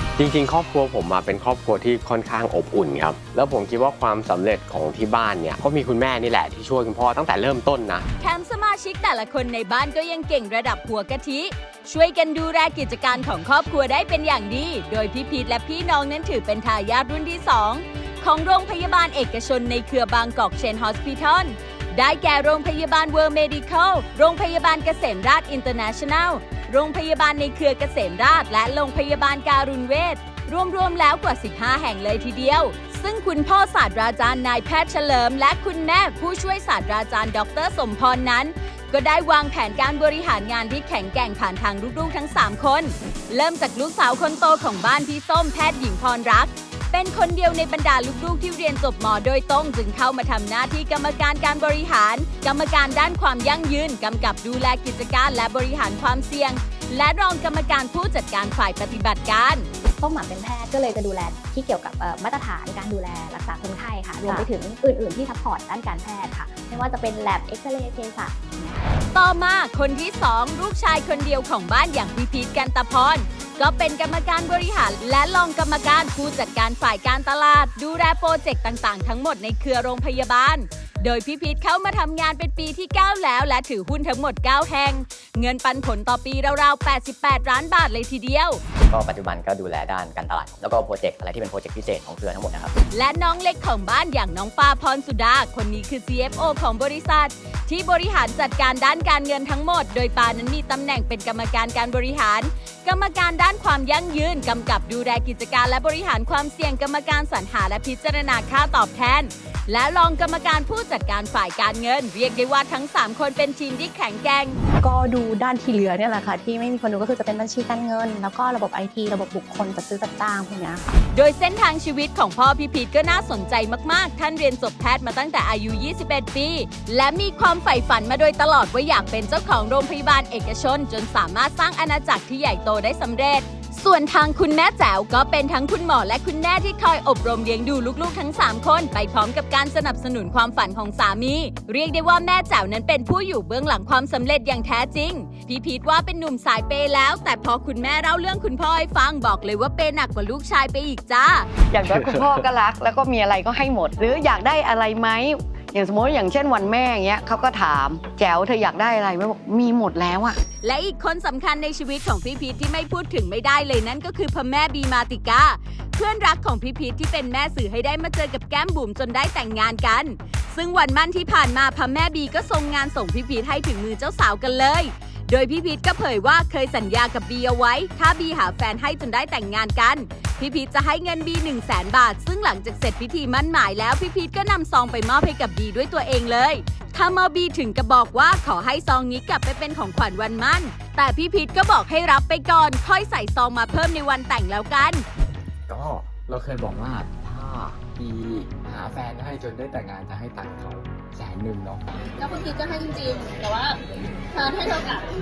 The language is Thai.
จริงๆ ครอบครัวผมมาเป็นครอบครัวที่ค่อนข้างอบอุ่นครับ แล้วผมคิดว่าความสำเร็จของที่บ้านเนี่ยก็มีคุณแม่นี่แหละที่ช่วยคุณพ่อตั้งแต่เริ่มต้นนะๆแถมสมาชิกแต่ละคนในบ้านก็ยังเก่งระดับหัวกะทิ ช่วยกันดูแลกิจการของครอบครัวได้เป็นอย่างดี โดยพี่พีทและพี่น้องนั้นถือเป็นทายาทรุ่นที่ 2 ของโรงพยาบาลเอกชนในเครือบางกอกเชนฮอสพิทอลได้แก่โรงพยาบาลเวิร์เมดิคอลโรงพยาบาลเกษมราชอินเตอร์เนชั่นแนล โรงพยาบาลในเครือเกษมราช และโรงพยาบาลการุณเวชรวมๆแล้วกว่า 15 แห่งเลยทีเดียว ซึ่งคุณพ่อศาสตราจารย์นายแพทย์เฉลิม และคุณแม่ผู้ช่วยศาสตราจารย์ ดร สมพรนั้น ก็ได้วางแผนการบริหารงานที่แข็งแกร่งผ่านทางลูกๆทั้ง 3 คน เริ่มจากลูกสาวคนโตของบ้านพี่ส้มแพทย์หญิงพรรัก เป็นคนเดียวในบรรดาลูกๆที่เรียนจบหมอโดยตรงจึงเข้ามาทำหน้าที่กรรมการการบริหาร กรรมการด้านความยั่งยืนกำกับดูแลกิจการและบริหารความเสี่ยง และรองกรรมการผู้จัดการฝ่ายปฏิบัติการส้มหมาเป็นแพทย์ก็เลยจะดูแลที่เกี่ยวกับเอ่อมาตรฐานการดูแลรักษาคนไข้ค่ะ รวมไปถึงอื่น ๆ ที่ซัพพอร์ตด้านการแพทย์ค่ะ ไม่ว่าจะเป็น lab เอ็กซเรย์เภสัชต่อมาคนที่ 2 ลูกชายคนเดียวของบ้านอย่างพี่พีทกันตะพร ก็เป็นกรรมการบริหาร และรองกรรมการผู้จัดการฝ่ายการตลาด ดูแลโปรเจกต์ต่างๆ ทั้งหมดในเครือโรงพยาบาล โดยพี่พีทเข้ามาทำงานเป็นปีที่ 9 แล้ว และถือหุ้นทั้งหมด 9 แห่ง เงินปันผลต่อปีราวๆ 88 ล้านบาทเลยทีเดียว ก็ปัจจุบันก็ดูแลด้านการตลาด แล้วก็โปรเจกต์อะไรที่เป็นโปรเจกต์พิเศษของเครือทั้งหมดนะครับ และน้องเล็กของบ้านอย่างน้องปาพรสุดา คนนี้คือ CFO ของบริษัท ที่บริหารจัดการด้านการเงินทั้งหมด โดยปานั้นมีตำแหน่งเป็นกรรมการการบริหาร กรรมการด้านความยั่งยืนกำกับดูแลกิจการและบริหารความเสี่ยงกรรมการสรรหาและพิจารณาค่าตอบแทน และรองกรรมการผู้จัดการฝ่ายการเงิน เรียกได้ว่าทั้ง 3 คนเป็นทีมที่แข็งแกร่ง ก็ดูด้านที่เหลือเนี่ยแหละค่ะ ที่ไม่มีคนดูก็คือจะเป็นบัญชีการเงิน แล้วก็ระบบไอทีระบบบุคคลจัดซื้อจัดจ้างพวกเนี้ยค่ะ โดยเส้นทางชีวิตของพ่อพี่พีทก็น่าสนใจมาก ๆ ท่านเรียนจบแพทย์มาตั้งแต่อายุ 21 ปี และมีความใฝ่ฝันมาโดยตลอดว่าอยากเป็นเจ้าของโรงพยาบาลเอกชน จนสามารถสร้างอาณาจักรที่ใหญ่โตได้สำเร็จ ส่วนทางคุณแม่แจ๋วก็เป็นทั้งคุณหมอและคุณแม่ที่คอยอบรมเลี้ยงดูลูกๆทั้ง 3 คน ไปพร้อมกับการสนับสนุนความฝันของสามี เรียกได้ว่าแม่แจ๋วนั้นเป็นผู้อยู่เบื้องหลังความสำเร็จอย่างแท้จริง พี่พีทว่าเป็นหนุ่มสายเปย์แล้ว แต่พอคุณแม่เล่าเรื่องคุณพ่อให้ฟังบอกเลยว่าเปหนักกว่าลูกชายไปอีกจ้า อย่างน้อยคุณพ่อก็รัก แล้วก็มีอะไรก็ให้หมด หรืออยากได้อะไรไหม อย่างสมมติอย่างเช่นวันแม่อย่างเงี้ยเขาก็ถามแจ๋วเธออยากได้อะไรไม่บอกมีหมดแล้วอะและอีกคนสำคัญในชีวิตของพี่พีทที่ไม่พูดถึงไม่ได้เลยนั่นก็คือพ่อแม่บีมาติกาเพื่อนรักของพี่พีทที่เป็นแม่สื่อให้ได้มาเจอกับแก้มบุ๋มจนได้แต่งงานกัน ซึ่งวันมั่นที่ผ่านมาพ่อแม่บีก็ส่งงานส่งพี่พีทให้ถึงมือเจ้าสาวกันเลย โดยพี่พีทก็เผยว่าเคยสัญญากับบีเอาไว้ ถ้าบีหาแฟนให้จนได้แต่งงานกัน พี่พีทจะให้เงินบี1 0 0 0 0แบาท ซึ่งหลังจากเสร็จพิธีมั่นหมายแล้วพี่พีทก็นำซองไปมอบให้กับบีด้วยตัวเองเลยทำเอาบีถึงกับบอกว่าขอให้ซองนี้กลับไปเป็นของขวัญวันมั่น แต่พี่พีทก็บอกให้รับไปก่อน ค่อยใส่ซองมาเพิ่มในวันแต่งแล้วกัน ก็เราเคยบอกว่า ถ้าปีหาแฟนให้จนได้แต่งงานจะให้ตังค์เขาแสนหนึ่งเนาะแล้วคุณพีทก็ให้จริงๆ แต่ว่าเธอให้เท่ากับ